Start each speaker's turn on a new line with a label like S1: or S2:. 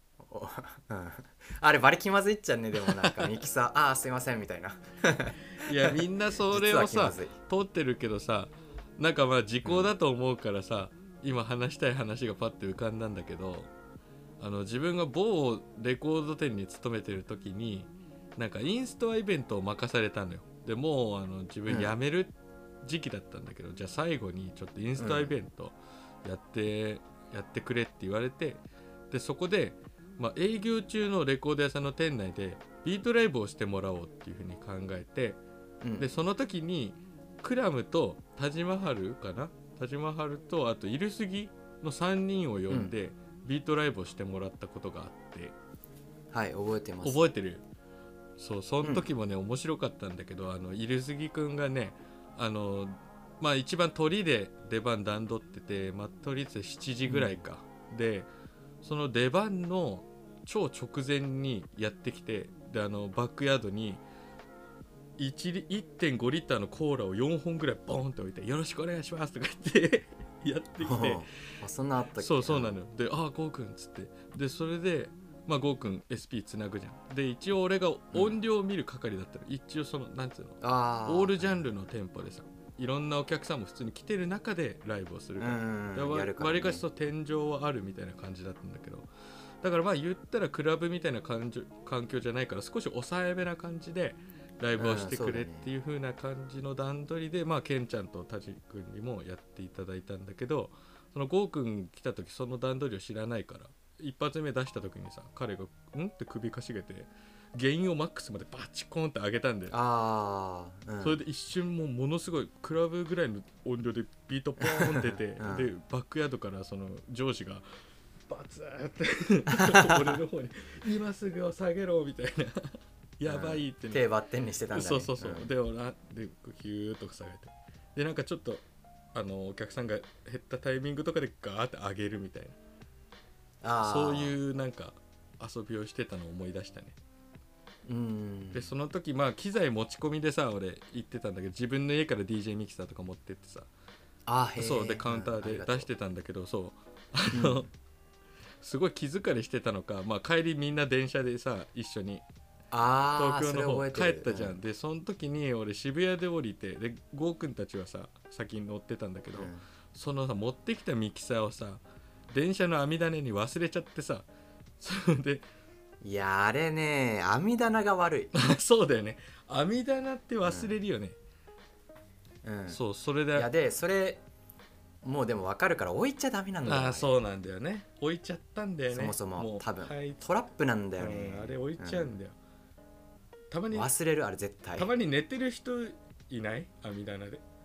S1: おうん、あれバリ気まずいっちゃうねでもなんかミキサー。ああすいませんみたいな。い
S2: やみんなそれをさ通ってるけどさなんかまあ時効だと思うからさ、今話したい話がパッて浮かんだんだけどあの自分が某レコード店に勤めてる時になんかインストアイベントを任されたのよでもうあの自分辞める時期だったんだけど、じゃあ最後にちょっとインストアイベントやって、やってくれって言われてでそこで、まあ、営業中のレコード屋さんの店内でビートライブをしてもらおうっていうふうに考えて
S1: うん。
S2: でその時にクラムとタジマハルかな？タジマハルとあとイルスギの3人を呼んで、ビートライブをしてもらったことがあって。
S1: はい覚えてます。
S2: 覚えてる？そうその時もね、面白かったんだけどあのイルスギくんがねあのまあ一番鳥で出番段取っててまあ鳥で7時ぐらいか、でその出番の超直前にやってきてであのバックヤードに1リ1.5リッターのコーラを4本ぐらいボーンって置いて「よろしくお願いします」とか言って やってきて。
S1: あそんなあったっけ？
S2: そうそうなのよ。で「ああゴーくん」っつって。でそれでまあゴーくん SP つなぐじゃん。で一応俺が音量を見る係だったら、一応そのなんつうの。オールジャンルの店舗でさ。いろんなお客さんも普通に来てる中でライブをする。
S1: う
S2: から、わりかしそう天井はあるみたいな感じだったんだけど。だからまあ言ったらクラブみたいな環境じゃないから少し抑えめな感じでライブをしてくれっていう風な感じの段取りで、まあケンちゃんとタジ君にもやっていただいたんだけどそのゴー君来た時その段取りを知らないから一発目出した時にさ彼が「ん?」って首かしげて原因をマックスまでバチコーンって上げたんだよ。
S1: ああ、うん、
S2: それで一瞬もうものすごいクラブぐらいの音量でビートポーン出て、
S1: うん。
S2: でバックヤードからその上司がバツーって 俺の方に「今すぐを下げろ」みたいな。やばいって
S1: 手バッテンにしてたんだね。
S2: そうそうそう、
S1: ん。
S2: で俺あでヒューッと下げて。でなんかちょっとあのお客さんが減ったタイミングとかでガーって上げるみたいなそういうなんか遊びをしてたのを思い出したね。
S1: うん。
S2: でその時まあ機材持ち込みでさ俺行ってたんだけど自分の家から DJ ミキサーとか持ってってさ。
S1: あ
S2: そうでカウンターで出してたんだけどそう。あの、すごい気疲れしてたのか、まあ、帰りみんな電車でさ一緒に。東京の方帰ったじゃん、でその時に俺渋谷で降りてでゴーくんたちはさ先に乗ってたんだけど、
S1: うん。
S2: そのさ持ってきたミキサーをさ電車の網棚に忘れちゃってさ。それで。
S1: いやあれね網棚が悪い、
S2: そうだよね。網棚って忘れるよね、
S1: うん、
S2: そうそれ
S1: いや
S2: で
S1: でそれもうでも分かるから置いちゃダメなんだよ
S2: あそうなんだよね。置いちゃったんだよね。
S1: そもそも
S2: う
S1: 多分。
S2: はい。
S1: トラップなんだよね、
S2: うんあれ置いちゃうんだよ、たま
S1: うん
S2: に。
S1: 忘れるあれ絶対。
S2: たまに寝てる人いない？網棚で